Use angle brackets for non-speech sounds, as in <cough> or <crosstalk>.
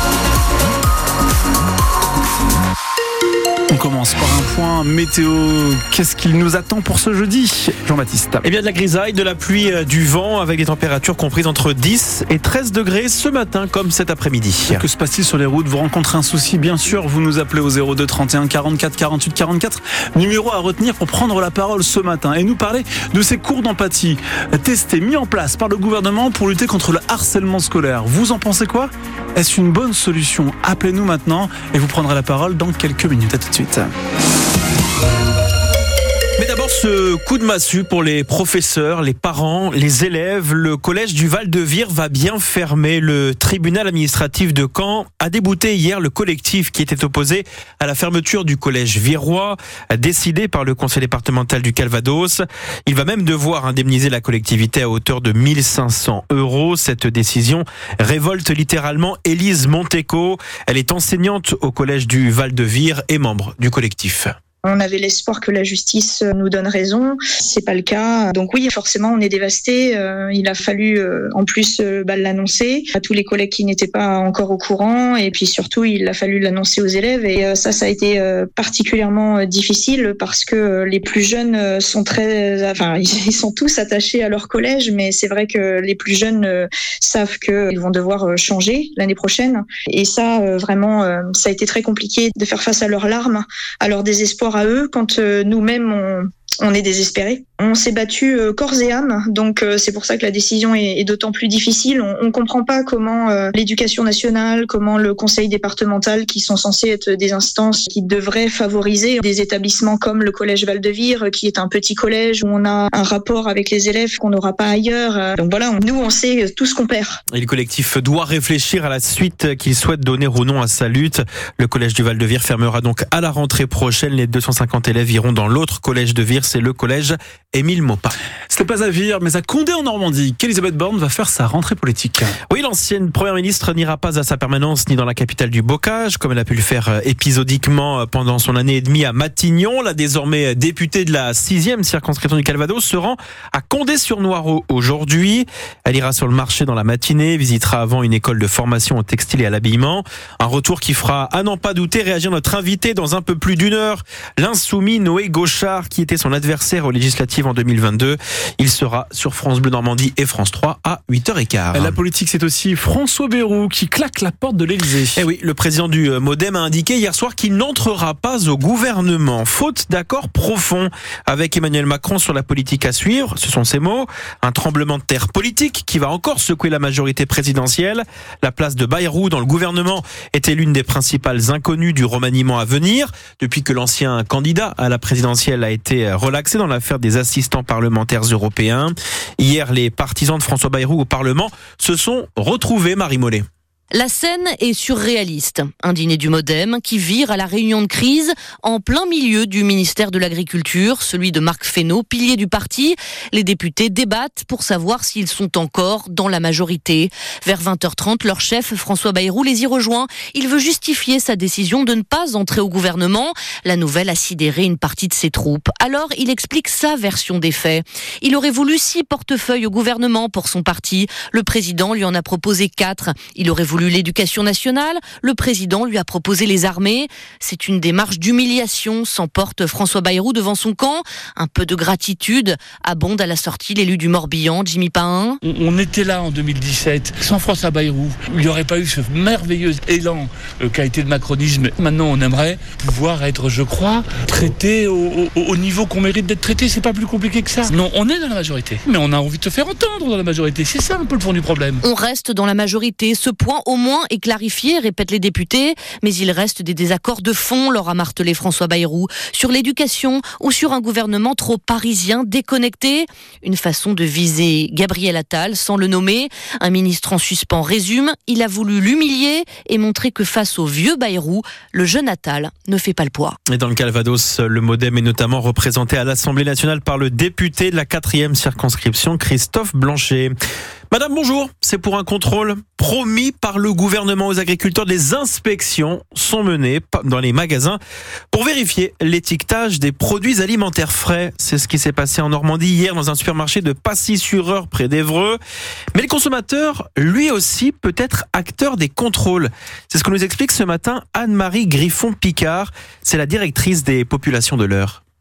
On commence par un point météo. Qu'est-ce qu'il nous attend pour ce jeudi, Jean-Baptiste Eh bien de la grisaille, de la pluie, euh, du vent, avec des températures comprises entre 10 et 13 degrés ce matin comme cet après-midi. Que se passe-t-il sur les routes Vous rencontrez un souci, bien sûr, vous nous appelez au 02 31 44 48 44. Numéro à retenir pour prendre la parole ce matin et nous parler de ces cours d'empathie testés, mis en place par le gouvernement pour lutter contre le harcèlement scolaire. Vous en pensez quoi? Est-ce une bonne solution? Appelez-nous maintenant et vous prendrez la parole dans quelques minutes. À tout de suite. Mais d'abord, ce coup de massue pour les professeurs, les parents, les élèves. Le collège du Val-de-Vire va bien fermer. Le tribunal administratif de Caen a débouté hier le collectif qui était opposé à la fermeture du collège virois, décidé par le conseil départemental du Calvados. Il va même devoir indemniser la collectivité à hauteur de 1500 euros. Cette décision révolte littéralement Élise Monteco. Elle est enseignante au collège du Val-de-Vire et membre du collectif. On avait l'espoir que la justice nous donne raison. C'est pas le cas. Donc oui, forcément, on est dévasté. Euh, il a fallu euh, en plus euh, bah, l'annoncer à tous les collègues qui n'étaient pas encore au courant. Et puis surtout, il a fallu l'annoncer aux élèves. Et ça, ça a été particulièrement difficile parce que les plus jeunes sont très, enfin, <laughs> ils sont tous attachés à leur collège, mais c'est vrai que les plus jeunes savent qu'ils vont devoir changer l'année prochaine. Et ça, vraiment, ça a été très compliqué de faire face à leurs larmes, à leur désespoir à eux quand euh, nous-mêmes on, on est désespéré. On s'est battu euh, corps et âme, donc euh, c'est pour ça que la décision est, d'autant plus difficile. On ne comprend pas comment euh, l'éducation nationale, comment le conseil départemental, qui sont censés être des instances qui devraient favoriser des établissements comme le collège Val-de-Vire, qui est un petit collège où on a un rapport avec les élèves qu'on n'aura pas ailleurs. Donc voilà, nous on sait tout ce qu'on perd. Et le collectif doit réfléchir à la suite qu'il souhaite donner au nom à sa lutte. Le collège du Val-de-Vire fermera donc à la rentrée prochaine. Les 250 élèves iront dans l'autre collège de Vire c'est le collège Émile Maupin. C'était pas à Vire, mais à Condé en Normandie qu'Elisabeth Borne va faire sa rentrée politique. Oui, l'ancienne première ministre n'ira pas à sa permanence ni dans la capitale du bocage, comme elle a pu le faire euh, épisodiquement euh, pendant son année et demie à Matignon. La désormais députée de la sixième circonscription du Calvados se rend à Condé-sur-Noireau aujourd'hui. Elle ira sur le marché dans la matinée, visitera avant une école de formation au textile et à l'habillement. Un retour qui fera, à n'en pas douter, réagir notre invité dans un peu plus d'une heure, l'insoumis Noé Gauchard, qui était son adversaire aux législatives en 2022. Il sera sur France Bleu Normandie et France 3 à 8h15. La politique, c'est aussi François Bayrou qui claque la porte de l'Élysée. Eh oui, le président du euh, Modem a indiqué hier soir qu'il n'entrera pas au gouvernement, faute d'accord profond avec Emmanuel Macron sur la politique à suivre. Ce sont ses mots. Un tremblement de terre politique qui va encore secouer la majorité présidentielle. La place de Bayrou dans le gouvernement était l'une des principales inconnues du remaniement à venir. Depuis que l'ancien candidat à la présidentielle a été relaxé dans l'affaire des assistants parlementaires européens. Hier, les partisans de François Bayrou au Parlement se sont retrouvés, Marie Mollet. La scène est surréaliste. Un dîner du Modem qui vire à la réunion de crise en plein milieu du ministère de l'Agriculture, celui de Marc Fesneau, pilier du parti. Les députés débattent pour savoir s'ils sont encore dans la majorité. Vers 20h30, leur chef, François Bayrou, les y rejoint. Il veut justifier sa décision de ne pas entrer au gouvernement. La nouvelle a sidéré une partie de ses troupes. Alors, il explique sa version des faits. Il aurait voulu six portefeuilles au gouvernement pour son parti. Le président lui en a proposé quatre. L'éducation nationale, le président lui a proposé les armées. C'est une démarche d'humiliation, s'emporte François Bayrou devant son camp. Un peu de gratitude abonde à la sortie l'élu du Morbihan, Jimmy Pain. On était là en 2017, sans François Bayrou. Il n'y aurait pas eu ce merveilleux élan euh, qu'a été le macronisme. Maintenant, on aimerait pouvoir être, je crois, traité au, au niveau qu'on mérite d'être traité. C'est pas plus compliqué que ça. Non, on est dans la majorité. Mais on a envie de te faire entendre dans la majorité. C'est ça un peu le fond du problème. On reste dans la majorité. Ce point au moins est clarifié, répètent les députés, mais il reste des désaccords de fond, leur a martelé François Bayrou, sur l'éducation ou sur un gouvernement trop parisien, déconnecté. Une façon de viser Gabriel Attal sans le nommer. Un ministre en suspens résume, il a voulu l'humilier et montrer que face au vieux Bayrou, le jeune Attal ne fait pas le poids. Et dans le Calvados, le Modem est notamment représenté à l'Assemblée nationale par le député de la quatrième circonscription, Christophe Blanchet. Madame, bonjour. C'est pour un contrôle promis par le gouvernement aux agriculteurs. Des inspections sont menées dans les magasins pour vérifier l'étiquetage des produits alimentaires frais. C'est ce qui s'est passé en Normandie hier dans un supermarché de Passy-sur-Eure près d'Evreux. Mais le consommateur, lui aussi, peut être acteur des contrôles. C'est ce que nous explique ce matin Anne-Marie Griffon-Picard. C'est la directrice des populations de l'heure.